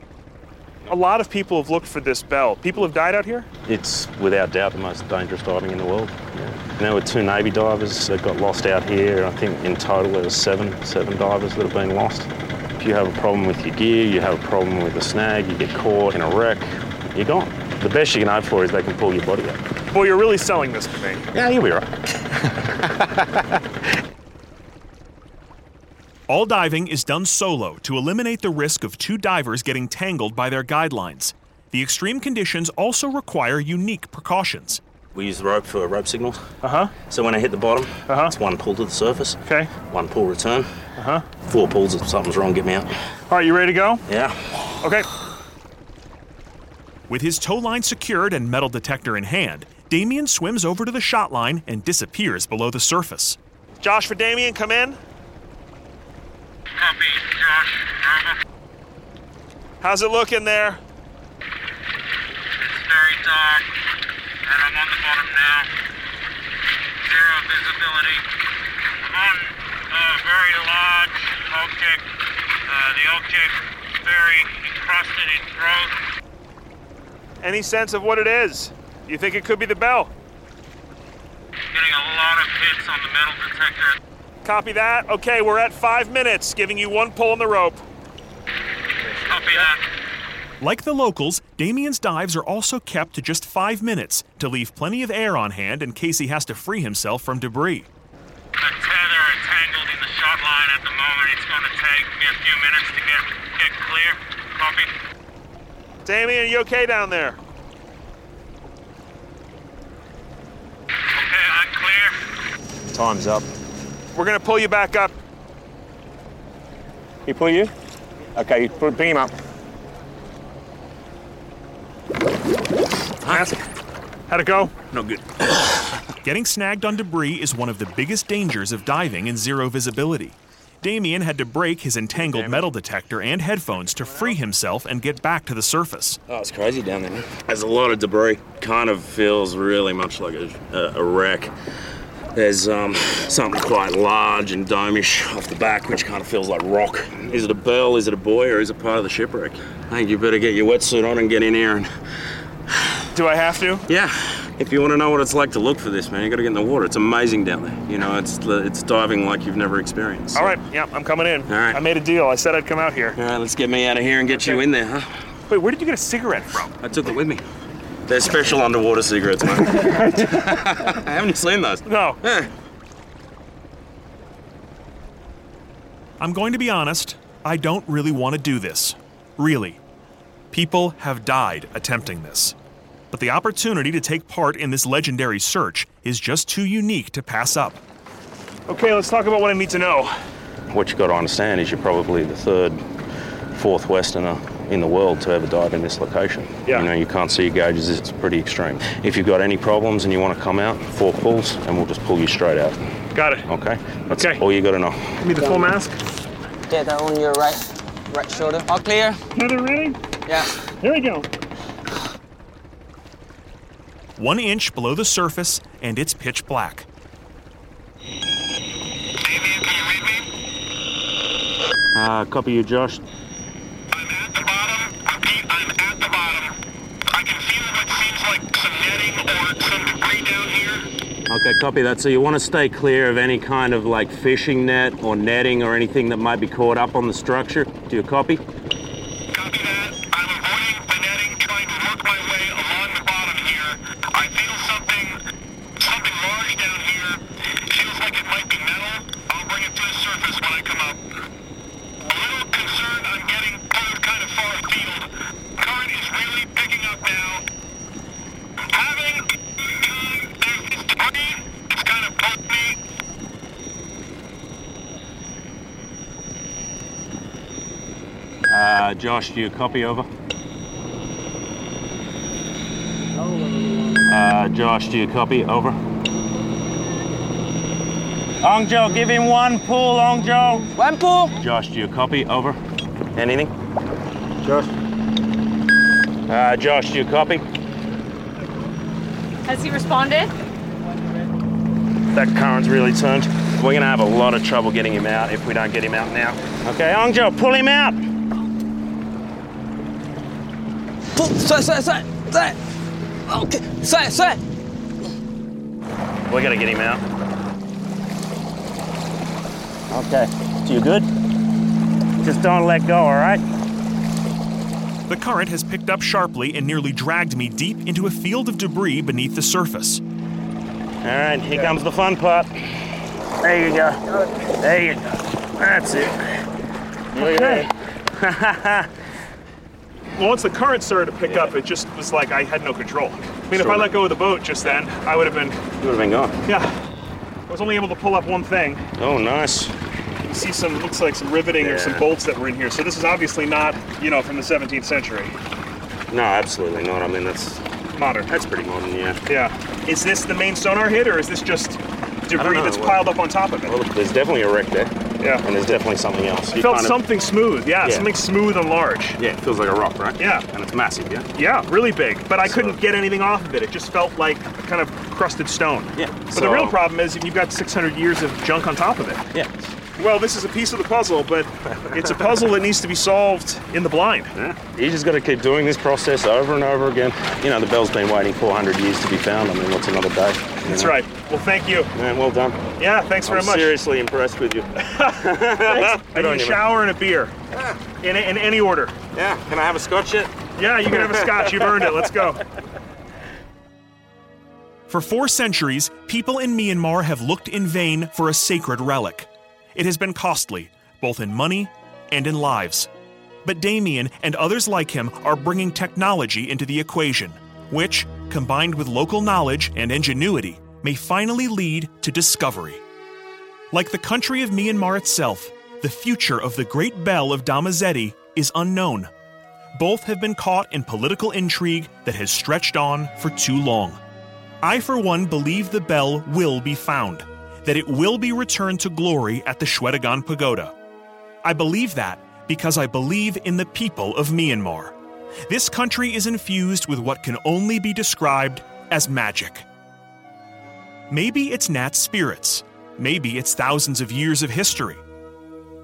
A lot of people have looked for this bell. People have died out here? It's without doubt the most dangerous diving in the world. And there were two Navy divers that got lost out here. I think in total there was seven, seven divers that have been lost. If you have a problem with your gear, you have a problem with a snag, you get caught in a wreck, you're gone. The best you can hope for is they can pull your body out. Boy, you're really selling this to me. Yeah, you'll be right. All diving is done solo to eliminate the risk of two divers getting tangled by their guidelines. The extreme conditions also require unique precautions. We use the rope for rope signals. Uh huh. So when I hit the bottom, uh-huh. it's one pull to the surface. Okay. One pull return. Uh huh. Four pulls if something's wrong, get me out. All right, you ready to go? Yeah. Okay. With his tow line secured and metal detector in hand, Damien swims over to the shot line and disappears below the surface. Josh for Damien, come in. Copy, Josh. How's it looking there? It's very dark, and I'm on the bottom now. Zero visibility. I'm on a very large object. Uh, the object very encrusted in growth. Any sense of what it is? You think it could be the bell? Getting a lot of hits on the metal detector. Copy that. Okay, we're at five minutes, giving you one pull on the rope. Copy that. Like the locals, Damien's dives are also kept to just five minutes to leave plenty of air on hand in case he has to free himself from debris. The tether entangled in the shot line at the moment. It's going to take me a few minutes to get get clear. Copy. Damien, are you okay down there? Okay, I'm clear. Time's up. We're gonna pull you back up. He pull you? Okay, you bring him up. How'd it go? No good. Getting snagged on debris is one of the biggest dangers of diving in zero visibility. Damien had to break his entangled metal detector and headphones to free himself and get back to the surface. Oh, it's crazy down there. There's a lot of debris. Kind of feels really much like a, a, a wreck. There's um, something quite large and domish off the back, which kind of feels like rock. Is it a bell? Is it a buoy? Or is it part of the shipwreck? I think you better get your wetsuit on and get in here. And Do I have to? yeah, if you want to know what it's like to look for this, man, you got to get in the water. It's amazing down there. You know, it's it's diving like you've never experienced. All right, yeah, I'm coming in. All right. I made a deal. I said I'd come out here. All right, let's get me out of here and get you in there, huh? Wait, where did you get a cigarette from? I took it with me. They're special underwater cigarettes, man. I haven't seen those? No. Eh. I'm going to be honest, I don't really want to do this. Really. People have died attempting this. But the opportunity to take part in this legendary search is just too unique to pass up. Okay, let's talk about what I need to know. What you got to understand is you're probably the third, fourth Westerner in the world to ever dive in this location. Yeah. You know, you can't see your gauges, it's pretty extreme. If you've got any problems and you want to come out, four pulls, and we'll just pull you straight out. Got it. Okay? That's Okay. all you got to know. Give me the full mask. Get that on your right, right shoulder. All clear? Tether ready? Yeah. Here we go. One inch below the surface, and it's pitch black. Uh, copy you, Josh. I'm at the bottom. Repeat, I'm at the bottom. I can feel what seems like some netting or some debris down here. Okay, copy that. So you want to stay clear of any kind of like fishing net or netting or anything that might be caught up on the structure. Do you? Copy that. I'm avoiding the netting, trying to work my way along the bottom here. I feel something, something large down here. Feels like it might be metal. I'll bring it to the surface when I come up. A little concerned I'm getting pulled kind of far afield. Current is really picking up now. Having, there's this debris. It's kind of pulled me. Uh, Josh, do you copy over? Uh, Josh, do you copy over? Ongjo, give him one pull, Ongjo. One pull. Josh, do you copy over? Anything? Josh? Uh, Josh, do you copy? Has he responded? That current's really turned. We're gonna have a lot of trouble getting him out if we don't get him out now. Okay, Ongjo, pull him out. Pull. Side, side, side, side. Okay. Side, side. We gotta get him out. Okay, so you good? Just don't let go, all right? The current has picked up sharply and nearly dragged me deep into a field of debris beneath the surface. All right, here comes the fun part. There you go. There you go. That's it. Look at that. Well, once the current started to pick up, it just was like I had no control. I mean, if I let go of the boat just then, I would have been. You would have been gone. Yeah. I was only able to pull up one thing. Oh, nice. You see some, looks like some riveting or some bolts that were in here. So this is obviously not, you know, from the 17th century. No, absolutely not. I mean, that's modern. That's pretty modern, yeah. Yeah. Is this the main sonar hit, or is this just debris that's piled up on top of it? Well, there's definitely a wreck there. Yeah. And there's definitely something else. I You felt kind of- something smooth. Yeah, Yeah. something smooth and large. Yeah, it feels like a rock, right? Yeah. And it's massive, yeah? Yeah, really big. But I couldn't get anything off of it. It just felt like a kind of crusted stone. Yeah. But the real problem is you've got 600 years of junk on top of it. Yeah. Well, this is a piece of the puzzle, but it's a puzzle that needs to be solved in the blind. Yeah. You just got to keep doing this process over and over again. You know, the bell's been waiting 400 years to be found. I mean, what's another day? That's know? right. Well, thank you. Man, well done. Yeah, thanks very I'm much. seriously impressed with you. Thanks. I Good need a shower and a beer. In, in any order. Yeah, can I have a scotch yet? Yeah, you can have a scotch. You've earned it. Let's go. For four centuries, people in Myanmar have looked in vain for a sacred relic. It has been costly, both in money and in lives. But Damien and others like him are bringing technology into the equation, which, combined with local knowledge and ingenuity, may finally lead to discovery. Like the country of Myanmar itself, the future of the Great Bell of Dhammazedi is unknown. Both have been caught in political intrigue that has stretched on for too long. I, for one, believe the bell will be found, that it will be returned to glory at the Shwedagon Pagoda. I believe that because I believe in the people of Myanmar. This country is infused with what can only be described as magic. Maybe it's Nat's spirits, maybe it's thousands of years of history.